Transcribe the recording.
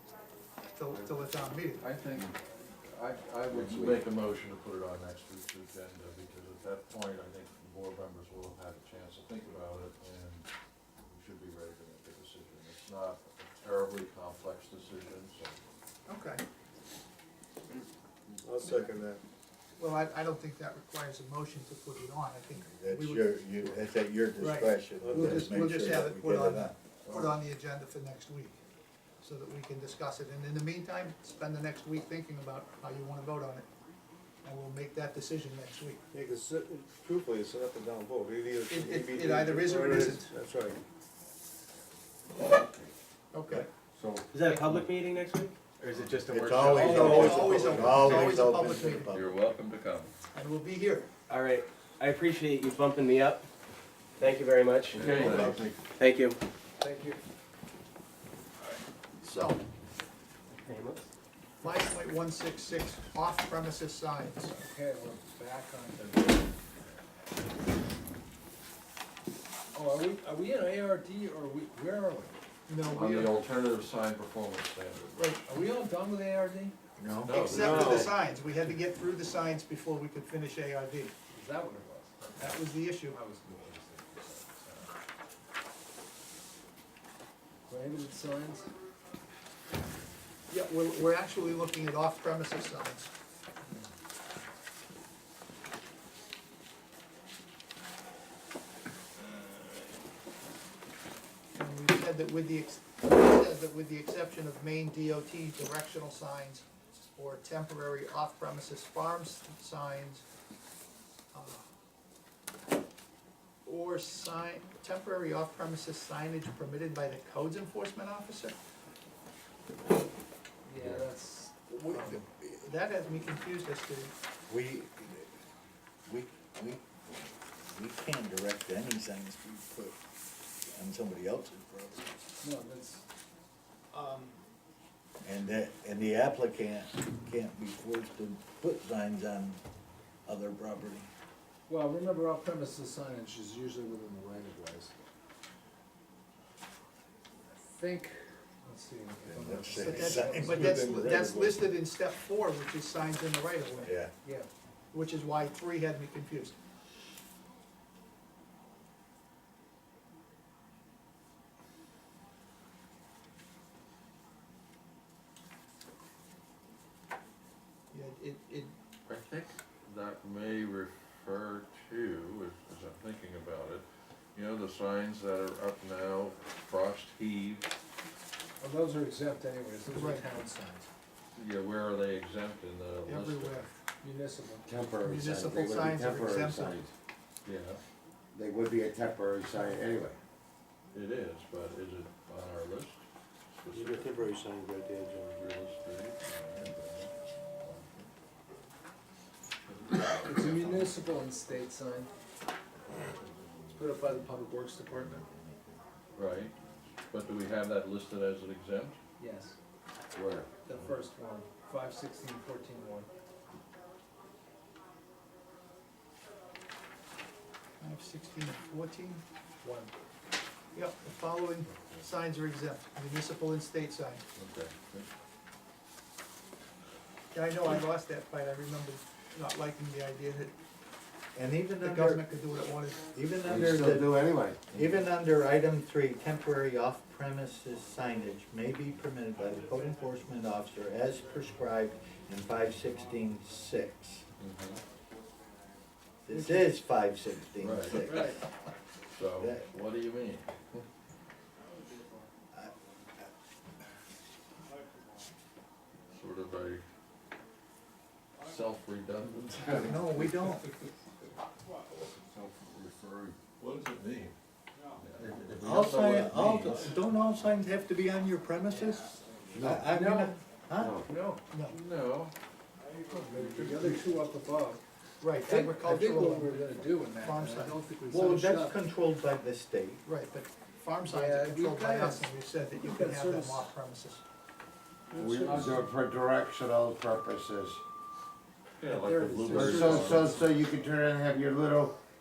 till, till the town meeting. I think, I, I would make a motion to put it on next week's agenda, because at that point, I think the board members will have had a chance to think about it, and we should be ready to make a decision. It's not a terribly complex decision, so. Okay, I'll second that. well, I, I don't think that requires a motion to put it on, I think That's we would your, you, that's at your Right. discretion. We'll Let's just- make we'll just sure have that it we put get on it that. put on the agenda for next week, so that we can discuss it, and in the meantime, spend the next week thinking about how you wanna vote on it. And we'll make that decision next week. Yeah, cause it- it- truthfully, it's an up and down vote, it either. It- it- it either is or it isn't. That's right. Okay. So, Is that a public meeting next week, or is it just a it's workshop? always It's open, always it's open. always It's open, always a public to the meeting. public. You're welcome to come. And we'll be here. All right, I appreciate you bumping me up. Thank you very much. Okay. Thank you. Thank you. So, five point one six six, off premises signs. Okay, we're back on the. Oh, are we, are we in ARD or are we, where are we? No, On we the are, alternative sign performance standard. right, Are we all done with ARD? Is No? No. except for the No. signs, we had to get through the signs before we could finish ARV. that what it was? That was the issue. That was Prohibited signs? Yeah, we're, we're actually looking at off premises signs. And we said that with the, ex- we said that with the exception of main DOT directional signs or temporary off premises farm s- signs, uh, or sign, temporary off premises signage permitted by the codes enforcement officer? Yeah, that's, We, That has me confused as to, we, we, we, we can't direct any signs we put on somebody else's property. no, that's, um, And that, and the applicant can't be forced to put signs on other property. well, remember off premises signage is usually within the right of ways. I think, let's see. if I'm not Let's say but mistaken. that's, Signs but that's, within the right that's of way. listed in step four, which is signs in the right of way, Yeah. Yeah, which is why three had me confused. Yeah, it, it, I think that may refer to, as as I'm thinking about it, you know, the signs that are up now, frost heave, well, those are exempt anyways, those are Right. town signs, yeah, where are they exempt in the list? everywhere, municipal. Temporary signs. Municipal They would be signs are temporary exempt. signs. Yeah, They would be a temporary sign anyway. it is, but is it on our list? You got temporary signs right there, John. Real estate, It's a municipal and state sign. It's put up by the Public Works Department. uh, Right, but do we have that listed as an exempt? Yes, Where? the first one, five sixteen fourteen one. five, sixteen, fourteen. One. Yep, the following signs are exempt, municipal and state signs. Okay. Yeah, I know I lost that fight, I remember not liking the idea that And even the under, government could do what it wanted. even They under still the do anyway. Even under item three, temporary off-premises signage may be permitted by the code enforcement officer as prescribed in five sixteen six. Mhm. This is five sixteen six. Right. So, Yeah. what do you mean? Sort of a self-redundant. No, we don't. Self-referring. What does it mean? If- if we All don't know what sign, it all, means- don't all signs have to be on your premises? No. I- I mean, No. Huh? No, No, No, the other two up above. I right, think, I think agricultural, what we're gonna do in that, Farm and I sign. don't think we Well, set it that's up. controlled by the state. right, but farm signs Yeah, are we've controlled by got- us, and we've said that you we've can got have them service- off premises. We do it for directional purposes. yeah, like There the it is. Or blueberry. so, farm. so, so you can turn and have your little,